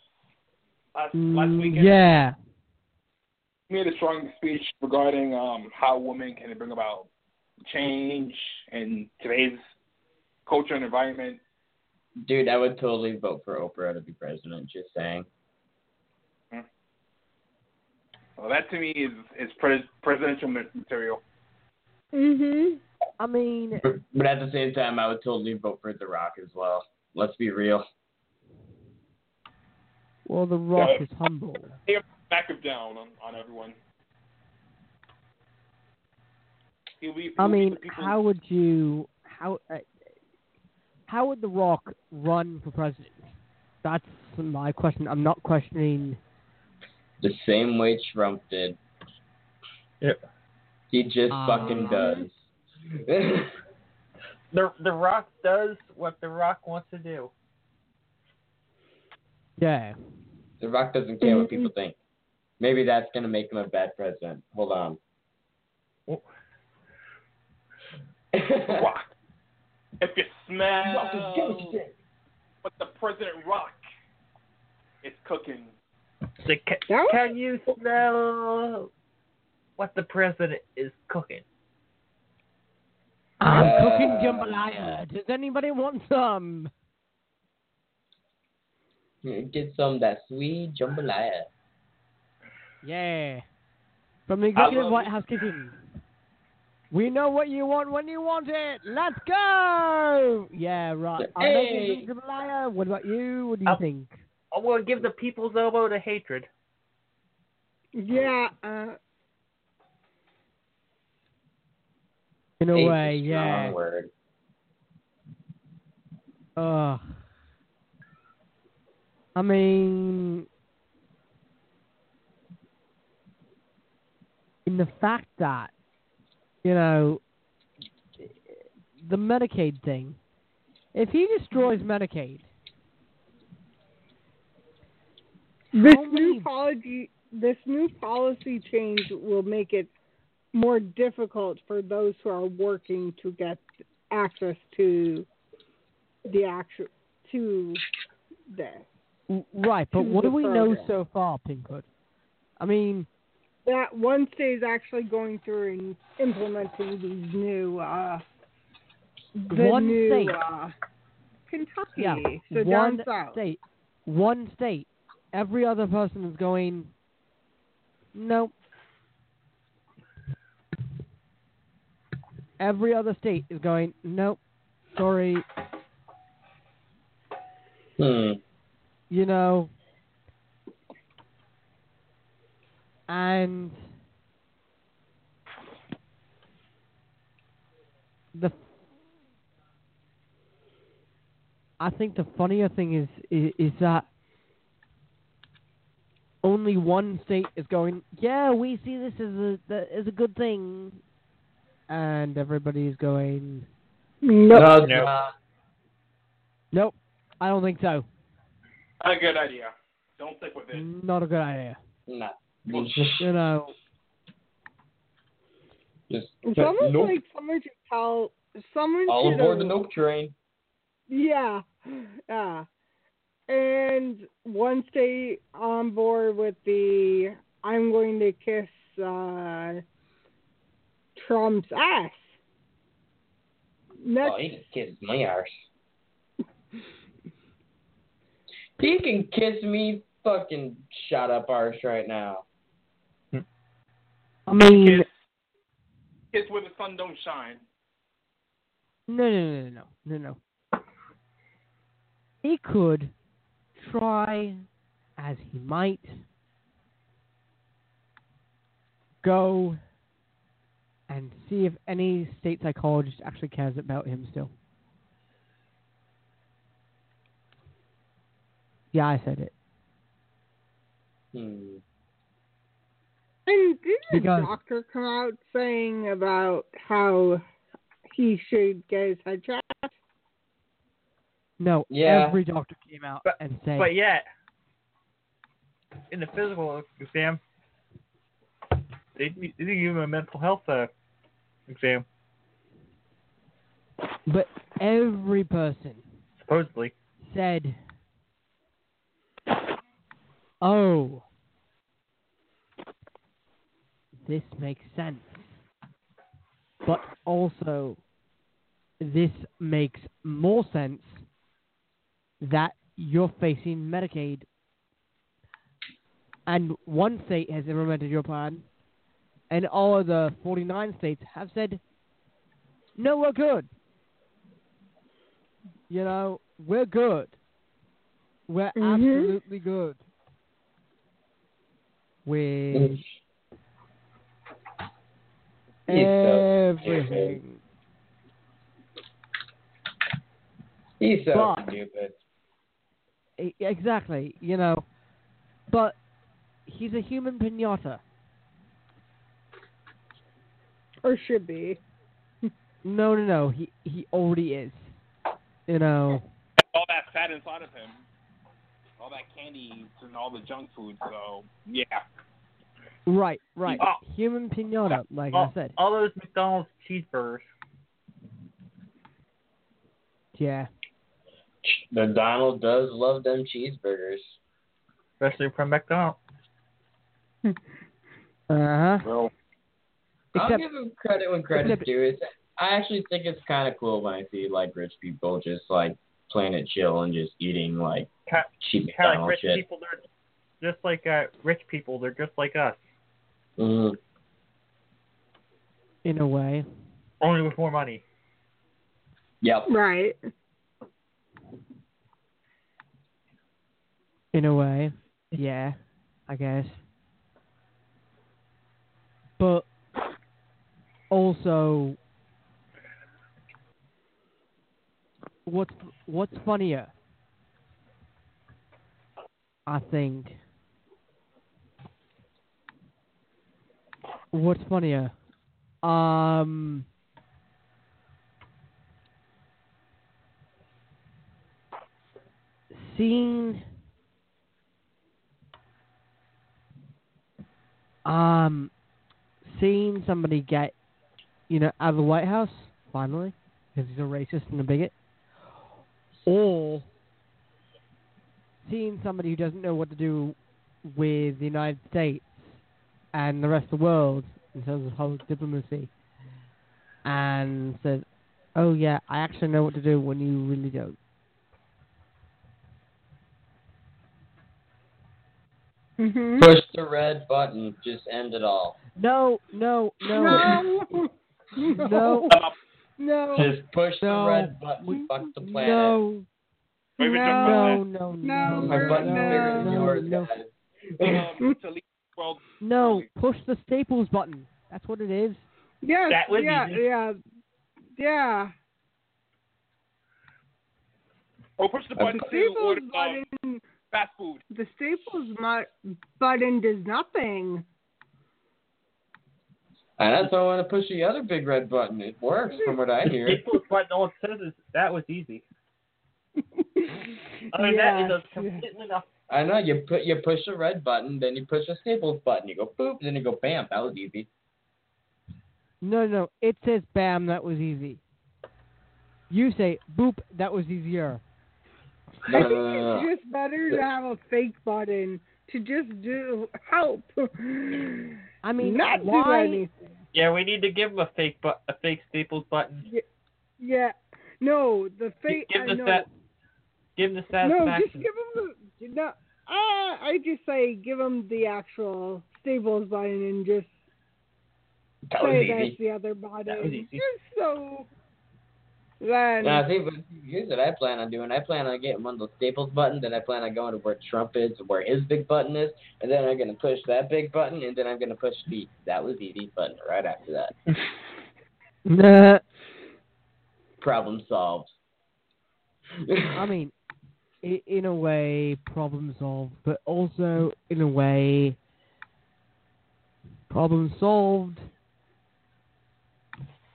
last, last Mm, weekend? yeah. She made a strong speech regarding um, how women can bring about change in today's culture and environment. Dude, I would totally vote for Oprah to be president. Just saying. Well, that to me is is pres- presidential material. Mm-hmm. I mean, But, but at the same time, I would totally vote for The Rock as well. Let's be real. well, The Rock is humble. Back of down on, on everyone. He'll be- I he'll be mean, the people- how would you how uh, how would The Rock run for president? That's my question. I'm not questioning. The same way Trump did. Yep. He just Um, fucking does. The The Rock does what The Rock wants to do. Yeah, the Rock doesn't care what people think. Maybe that's gonna make him a bad president. Hold on. Well- Rock. If you Rock is smell ghosted. what the president rock is cooking, So ca- That was can you smell what the president is cooking? I'm Uh, cooking jambalaya. Does anybody want some? Get some of that sweet jambalaya. Yeah, from the executive love White it. House kitchen. We know what you want when you want it. Let's go. Yeah, right. I'm making Hey. some jambalaya. What about you? What do you Up. think? I will give the people's elbow to hatred. yeah. Uh, In a Hate's way, strong yeah. word. Ugh. Uh, I mean, in the fact that, you know, the Medicaid thing, if he destroys Medicaid, this How new many- policy, this new policy change will make it more difficult for those who are working to get access to the actual to this. w- right, but To what the do we know program. so far, Pinkwood? I mean, That one state is actually going through and implementing these new uh, the One new state. uh, Kentucky. yeah, so one down south. state, one state. Every other person is going, nope, Every other state is going, nope, sorry, Hmm. you know. And the I think the funnier thing is, is is that only one state is going, yeah, we see this as a the, as a good thing, and everybody's going, Nope. No, No. uh, nope, I don't think so. Not a good idea. Don't stick with it. Not a good idea. no. You know, Just, It's almost Uh, nope. like someone should tell someone All should aboard the nope train. Yeah. Yeah. And once they on board with the I'm going to kiss uh, Trump's ass. Next Oh, he can kiss my arse. He can kiss me fucking shot up arse right now. I mean, Kiss, kiss where the sun don't shine. No, no, no, no, no, no, no. He could try, as he might, go and see if any state psychologist actually cares about him still. Yeah, I said it. Hmm. And did the Because- doctor come out saying about how he should get his head checked? No, Yeah. every doctor came out But- and said, But yet, in the physical exam, they, they didn't give him a mental health uh, exam, but every person supposedly. said, Oh, this makes sense. But also, this makes more sense that you're facing Medicaid. And one state has implemented your plan, and all of the 49 states have said, No, we're good. You know, we're good. We're Mhm. absolutely good. With He's so, everything. he's so But- stupid. E- Exactly, you know. But he's a human pinata. Or should be. No, no, no. He he already is. You know. All that fat inside of him. All that candy and all the junk food. So yeah. Right, right. Oh. Human pinata, like all, I said. all those McDonald's cheeseburgers. Yeah. The Donald does love them cheeseburgers. especially from McDonald's. Uh huh. Well, I'll Except give him credit when credit's except- due. It's, I actually think it's kind of cool when I see like rich people just like playing it chill and just eating like Kind cheap of like McDonald's rich shit. people, they're just like uh, rich people. They're just like us, Mhm. in a way. only with more money. Yep. Mm-hmm. Right. In a way. Yeah, I guess. But also what's what's funnier? I think what's funnier? Um seeing Um, seeing somebody get, you know, out of the White House finally because he's a racist and a bigot, or seeing somebody who doesn't know what to do with the United States and the rest of the world in terms of public diplomacy, and says, "Oh yeah, I actually know what to do when you really don't." hmm Push the red button. Just end it all. No, no, no. No. No. No. Just push No. the red button. Fuck the planet. No. Wait, we're talking about No, no, No, My we're- button's bigger no, than yours, no. guys. that. Um, to leave the world. No, push the staples button. That's what it is. Yes, That would be yeah, easy. yeah, yeah. Oh, push the button The to staples order uh, button. fast food. The staples mu- button does nothing. And that's why I want to push the other big red button. It works, from what I hear. Staples button all it says is that was easy. Other than that, yeah, it does yeah. completely nothing. I know you put you push the red button, then you push the staples button. You go boop, then you go bam. That was easy. No, no. It says bam, that was easy. You say boop, that was easier. No, I no, think no, no, no. it's just better to have a fake button to just do help. I mean, Not do why? anything. Yeah, we need to give him a fake but a fake staples button. Yeah. No, the fake. give I the know. sat- give him no, the just satisfaction. give them the. No, I, I just say give them the actual staples button and just That was say that's easy. the other button. was easy. Just so. Then. Now, see, but here's what I plan on doing. I plan on getting one of those staples buttons, then I plan on going to where Trump is, where his big button is, and then I'm gonna push that big button, and then I'm gonna push the that was easy button right after that. Nah. Problem solved. I mean, i in a way, problem solved, but also in a way, problem solved.